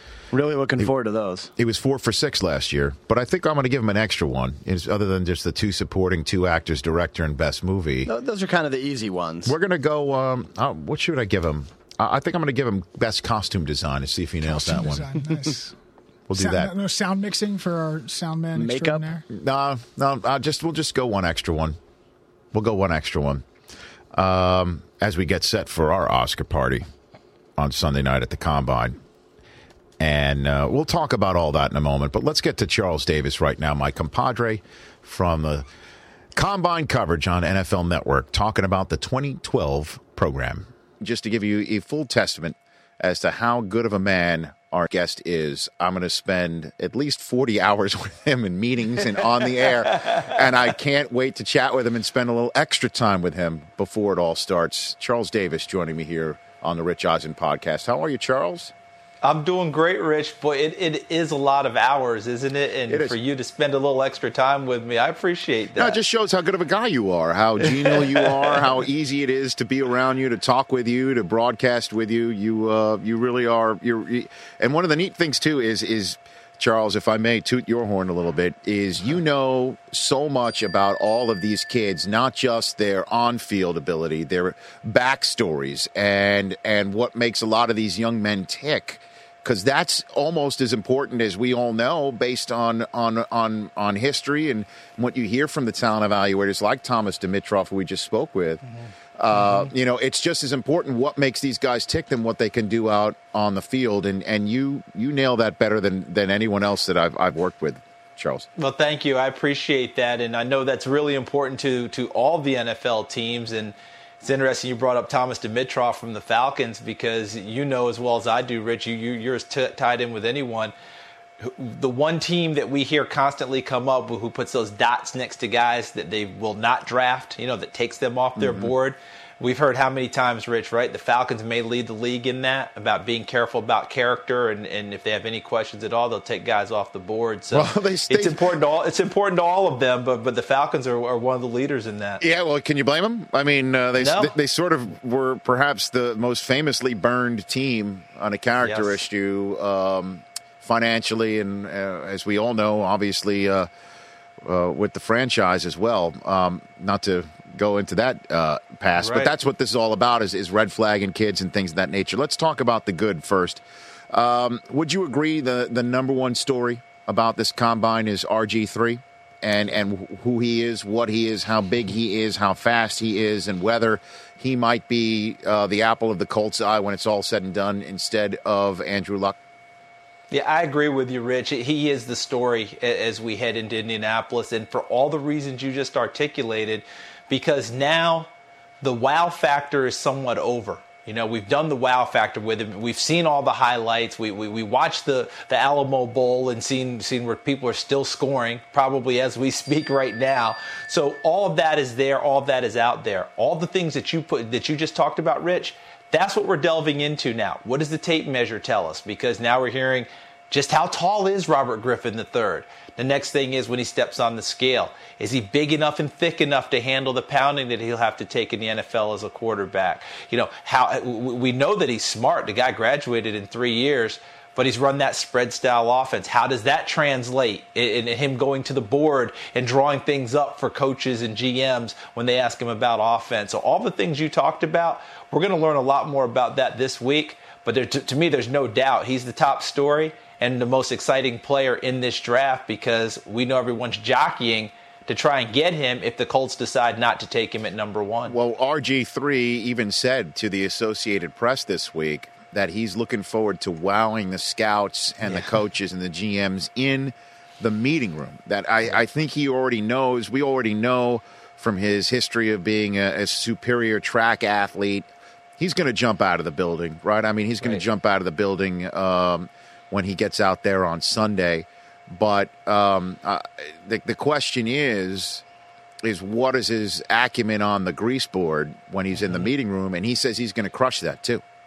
really looking forward to those. He was four for six last year, but I think I'm going to give him an extra one. Is other than just the two supporting, two actors, director, and best movie. Th- Those are kind of the easy ones. We're going to go. Um, uh, what should I give him? I I think I'm going to give him best costume design and see if he nails that Costume one. Nice. We'll do Sound- that. No sound mixing for our sound man Makeup? extraordinaire. No, no. Uh, just we'll just go one extra one. We'll go one extra one um, as we get set for our Oscar party on Sunday night at the Combine. And uh, we'll talk about all that in a moment. But let's get to Charles Davis right now, my compadre from the Combine coverage on NFL Network, talking about the 2012 program. Just to give you a full testament as to how good of a man our guest is, I'm going to spend at least 40 hours with him in meetings and on the air. And I can't wait to chat with him and spend a little extra time with him before it all starts. Charles Davis joining me here on the Rich Eisen podcast. How are you, Charles? I'm doing great, Rich. Boy, it, it is a lot of hours, isn't it? And It is. for you to spend a little extra time with me, I appreciate that. No, it just shows how good of a guy you are, how genial you are, how easy it is to be around you, to talk with you, to broadcast with you. You, uh, you really are. You're, you, and one of the neat things too is, is Charles, if I may toot your horn a little bit, is you know so much about all of these kids, not just their on-field ability, their backstories, and and what makes a lot of these young men tick because that's almost as important as we all know based on on on on history and what you hear from the talent evaluators like Thomas Dimitroff, who we just spoke with. Uh, You know, it's just as important what makes these guys tick than what they can do out on the field, and and you you nail that better than than anyone else that I've I've worked with, Charles. Well, thank you. I appreciate that, and I know that's really important to to all the NFL teams. And it's interesting you brought up Thomas Dimitroff from the Falcons because you know as well as I do, Rich. You, you you're as t- tied in with anyone. The one team that we hear constantly come up who puts those dots next to guys that they will not draft, you know, that takes them off their mm-hmm. board. We've heard how many times, Rich, right? The Falcons may lead the league in that about being careful about character, and, and if they have any questions at all, they'll take guys off the board. So Well, they stay- it's important to all. It's important to all of them, but but the Falcons are, are one of the leaders in that. Yeah, well, can you blame them? I mean, uh, they, No. they they sort of were perhaps the most famously burned team on a character Yes. issue um, financially, and uh, as we all know, obviously uh, uh, with the franchise as well. Um, not to go into that uh, past, but that's what this is all about: is, is red flagging kids and things of that nature. Let's talk about the good first. Um, would you agree the the number one story about this combine is RG three? and and who he is, what he is, how big he is, how fast he is, and whether he might be uh, the apple of the Colts' eye when it's all said and done instead of Andrew Luck. Yeah, I agree with you, Rich. He is the story as we head into Indianapolis, and for all the reasons you just articulated, because now the wow factor is somewhat over. You know, we've done the wow factor with him. We've seen all the highlights. We, we, we watched the, the Alamo Bowl and seen, seen where people are still scoring, probably as we speak right now. So all of that is there. All of that is out there. All the things that you put, that you just talked about, Rich, that's what we're delving into now. What does the tape measure tell us? Because now we're hearing just how tall is Robert Griffin III? The next thing is when he steps on the scale. Is he big enough and thick enough to handle the pounding that he'll have to take in the NFL as a quarterback? You know, how we know that he's smart. The guy graduated in three years, but he's run that spread style offense. How does that translate in, in him going to the board and drawing things up for coaches and GMs when they ask him about offense? So all the things you talked about, we're going to learn a lot more about that this week. But there, to, to me, there's no doubt he's the top story and the most exciting player in this draft because we know everyone's jockeying to try and get him if the Colts decide not to take him at number one. Well, RG3 even said to the Associated Press this week that he's looking forward to wowing the scouts and yeah. the coaches and the GMs in the meeting room. That I, I think he already knows, we already know from his history of being a, a superior track athlete. He's going to jump out of the building, right? I mean, he's going right. to jump out of the building. Um, when he gets out there on Sunday. But um, uh, the, the question is, is what is his acumen on the grease board when he's in the mm-hmm. meeting room? And he says he's going to crush that too.